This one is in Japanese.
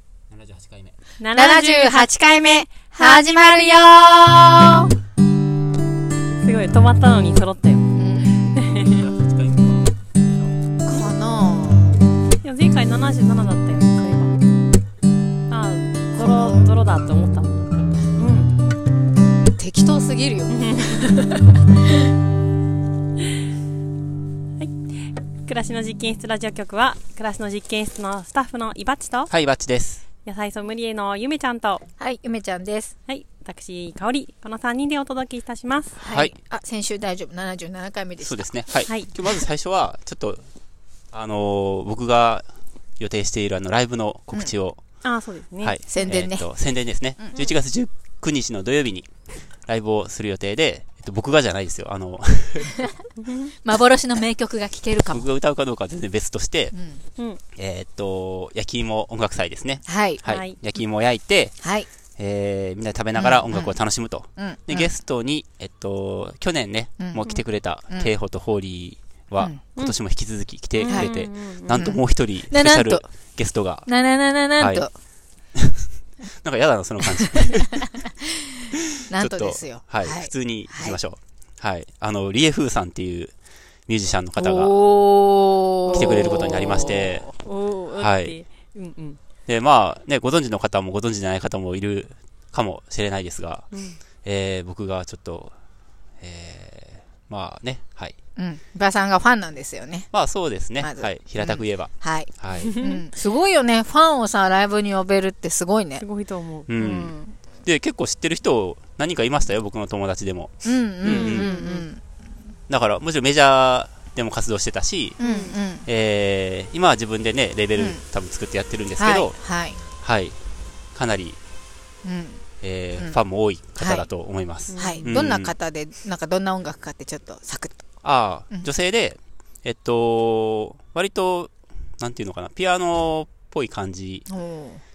78回目78回目始まるよすごい、止まったのに揃ったよ。ー78回目かこのいや、前回77だったよ、会話。ああ、泥、泥だって思った。うん。適当すぎるよ暮らしの実験室ラジオ局は、暮らしの実験室のスタッフのいばっちと、はいバッチです野菜ソムリエのゆめちゃんと、はいゆめちゃんですはい、私、かおり、この3人でお届けいたします。はいあ先週大丈夫77回目でしたそうですねはい、はい今日まず最初はちょっとあのー僕が予定しているあのライブの告知を、ああ、そうですね。はい、宣伝ねえーと宣伝ですね、11月19日の土曜日にライブをする予定で、えっと、僕がじゃないですよあの幻の名曲が聴けるかも僕が歌うかどうかは全然別として、うんうん。えーっと焼き芋音楽祭ですねはいはい、はい焼き芋を焼いて、はいえーみんなで食べながら音楽を楽しむと、うんでゲストに、えっと、去年ね、うんもう来てくれたうん刑法とホーリーは、うん今年も引き続き来てくれて、うんうんうんうんなんともう一人スペシャルゲストが、なななななんと、はなんかやだな、その感じ。なんちとょっとですよはい、普通に行きましょう。はい、あの、リエフーさんっていうミュージシャンの方が、が来てくれることになりましておー、はいって。うんうん。で、まあね、ご存知の方もご存知じゃない方もいるかもしれないですが、うんえー僕がちょっと、えーまあね、はい。うん馬場さんがファンなんですよねまあそうですね。まずはい。平たく言えば。はい、はい。うん、すごいよねファンをさライブに呼べるってすごいねすごいと思う。うん。で、結構知ってる人、何人かいましたよ、僕の友達でも。うんうんうんうんだから、もちろんメジャーでも活動してたし、うんうんえー、今は自分でね、レベルうん多分作ってやってるんですけはいど、はいはい。かなり、うんえーうんファンも多い方だと思います。はいうんどんな方でなんかどんな音楽かってちょっとサクッとああ、うん女性で、えっと、割と、なんていうのかな、ピアノっぽい感じお